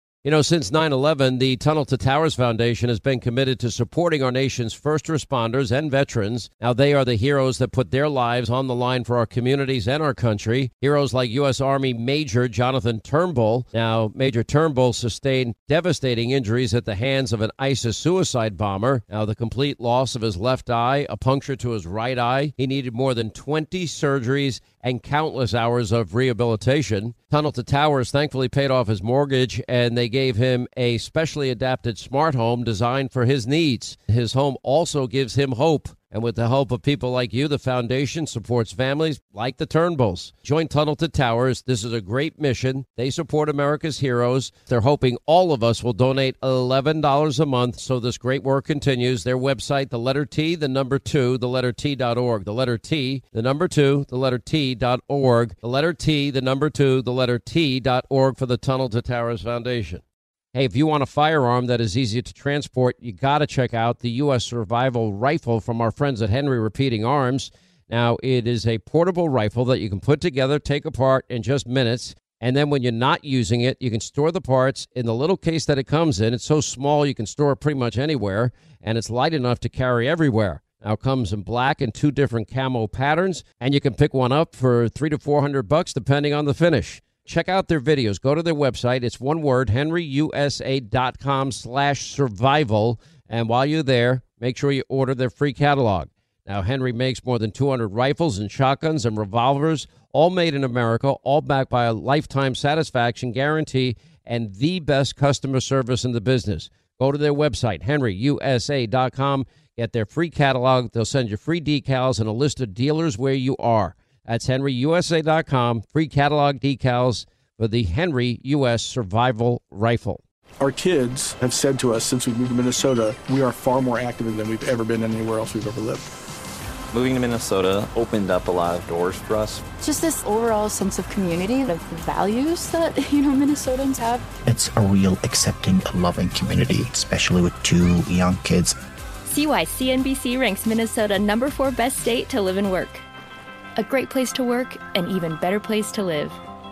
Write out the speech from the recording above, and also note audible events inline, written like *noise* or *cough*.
You know, since 9 11, the Tunnel to Towers Foundation has been committed to supporting our nation's first responders and veterans. Now, they are the heroes that put their lives on the line for our communities and our country. Heroes like U.S. Army Major Jonathan Turnbull. Now, Major Turnbull sustained devastating injuries at the hands of an ISIS suicide bomber. Now, the complete loss of his left eye, a puncture to his right eye. He needed more than 20 surgeries and countless hours of rehabilitation. Tunnel to Towers thankfully paid off his mortgage and they gave him a specially adapted smart home designed for his needs. His home also gives him hope. And with the help of people like you, the foundation supports families like the Turnbulls. Join Tunnel to Towers. This is a great mission. They support America's heroes. They're hoping all of us will donate $11 a month so this great work continues. Their website, the letter T, the number two, the letter T.org. The letter T, the number two, the letter T.org. The letter T, the number two, the letter T.org for the Tunnel to Towers Foundation. Hey, if you want a firearm that is easy to transport, you got to check out the U.S. Survival Rifle from our friends at Henry Repeating Arms. Now, it is a portable rifle that you can put together, take apart in just minutes. And then when you're not using it, you can store the parts in the little case that it comes in. It's so small you can store it pretty much anywhere, and it's light enough to carry everywhere. Now it comes in black and two different camo patterns, and you can pick one up for three to four hundred bucks depending on the finish. Check out their videos. Go to their website. It's one word, henryusa.com slash survival. And while you're there, make sure you order their free catalog. Now, Henry makes more than 200 rifles and shotguns and revolvers, all made in America, all backed by a lifetime satisfaction guarantee and the best customer service in the business. Go to their website, henryusa.com. Get their free catalog. They'll send you free decals and a list of dealers where you are. That's henryusa.com. Free catalog decals for the Henry U.S. Survival Rifle. Our kids have said to us since we moved to Minnesota, we are far more active than we've ever been anywhere else we've ever lived. Moving to Minnesota opened up a lot of doors for us. Just this overall sense of community, of values that, *laughs* you know, Minnesotans have. It's a real accepting, loving community, especially with two young kids. See why CNBC ranks Minnesota number four best state to live and work a great place to work, an even better place to live.